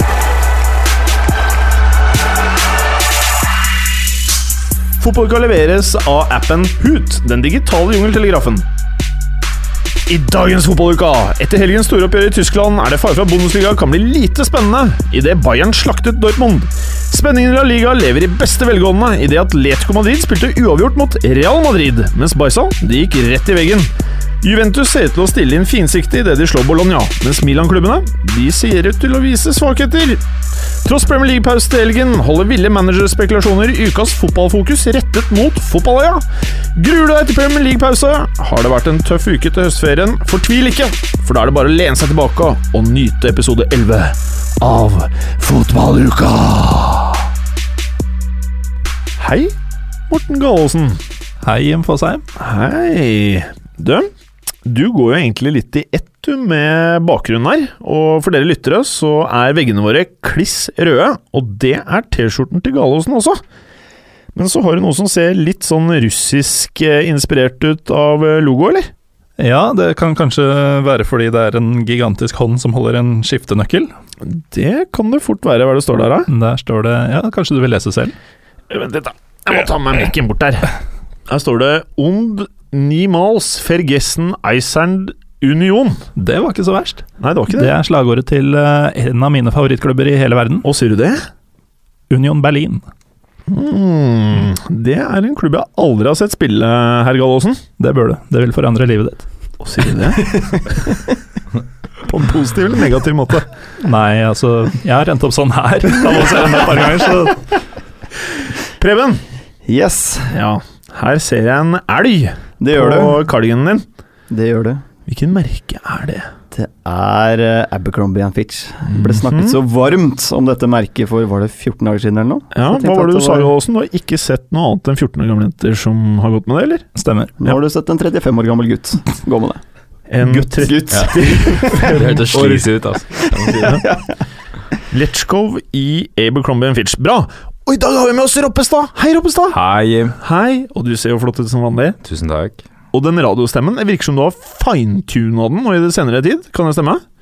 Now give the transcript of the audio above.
Fotballuka leveres av appen Hoot, den digitale jungeltelegrafen. I dagens fotballuka, etter helgens store oppgjør i Tyskland, er det fare for at Bundesliga kan bli lite spennende idet Bayern slaktet Dortmund. Spenningen i La Liga lever i beste velgående idet Atletico Madrid spilte uavgjort mot Real Madrid, mens Barca de gikk rett i veggen. Juventus ser ut til å stille inn finsiktig idet de slår Bologna, mens Milan-klubbene de ser ut til å vise svakheter. Tross Premier League-pause til helgen holder ville managerspekulasjoner ukas fotballfokus rettet mot fotballøya. Gruer du deg til Premier League-pause? Har det vært en tøff uke til høstferien? Fortvil ikke, for da er det bare å lene seg tilbake og nyte episode 11 av Fotballuka. Hei, Morten Gallosen. Hei, Jim Fosheim. Hei. Du, du går jo egentlig litt i ett du, med bakgrunnen her. Og for dere lyttere så er veggene våre kliss røde, og det er T-skjorten til Galåsen også. Men så har du noe som ser litt sånn russisk eh, inspirert ut av eh, logo, eller? Ja, det kan kanskje være fordi det er en gigantisk hånd som holder en skiftenøkkel. Det kan det fort være, hva det står der, da. Der står det Ja, kanskje du vil lese selv? Vent litt, da. Jeg må ta med mikken bort der. Her står det Ond Nimals Fergessen Eisern Union. Det var ikke så verst. Nei, det var ikke Det det. er slagordet til eh, en av mine favorittklubber i hele verden, Å, sier du det? Union Berlin. Hmm, det er en klubb jeg aldri har sett spille, herr Gallaasen. Det bør du. Det vil forandre livet ditt. Å, sier du det? På en positiv eller negativ måte? Nei, altså Jeg har rent opp sånn her. Da må jeg se den et par ganger, så Preben! Yes, Ja, her ser jeg en elg på det gjør du. kardiganen din. Det gjør du. Hvilken merke er det? Det er eh, Abercrombie and Fitch. Det ble Mhm. snakket så varmt om dette merket for var det 14 dager siden eller noe? Ja, Så jeg tenkte Hva var at det du det sa, var- Gallaasen? Du har ikke sett noe annet enn 14 år gamle jenter som har gått med det, eller? Stemmer. Nå har du sett en 35 år gammel gutt gå med det. En Gutt. tre- gutt. Det hørtes sleazy ut, altså. Letchkov i Abercrombie Fitch. Bra! Og i dag har vi med oss Roppestad. Hei, Roppestad! Hei, Jim. Hei, og du ser jo flott ut som vanlig. Tusen takk. Og den radiostemmen, det virker som du har fintuna den nå i det senere tid, kan det stemme?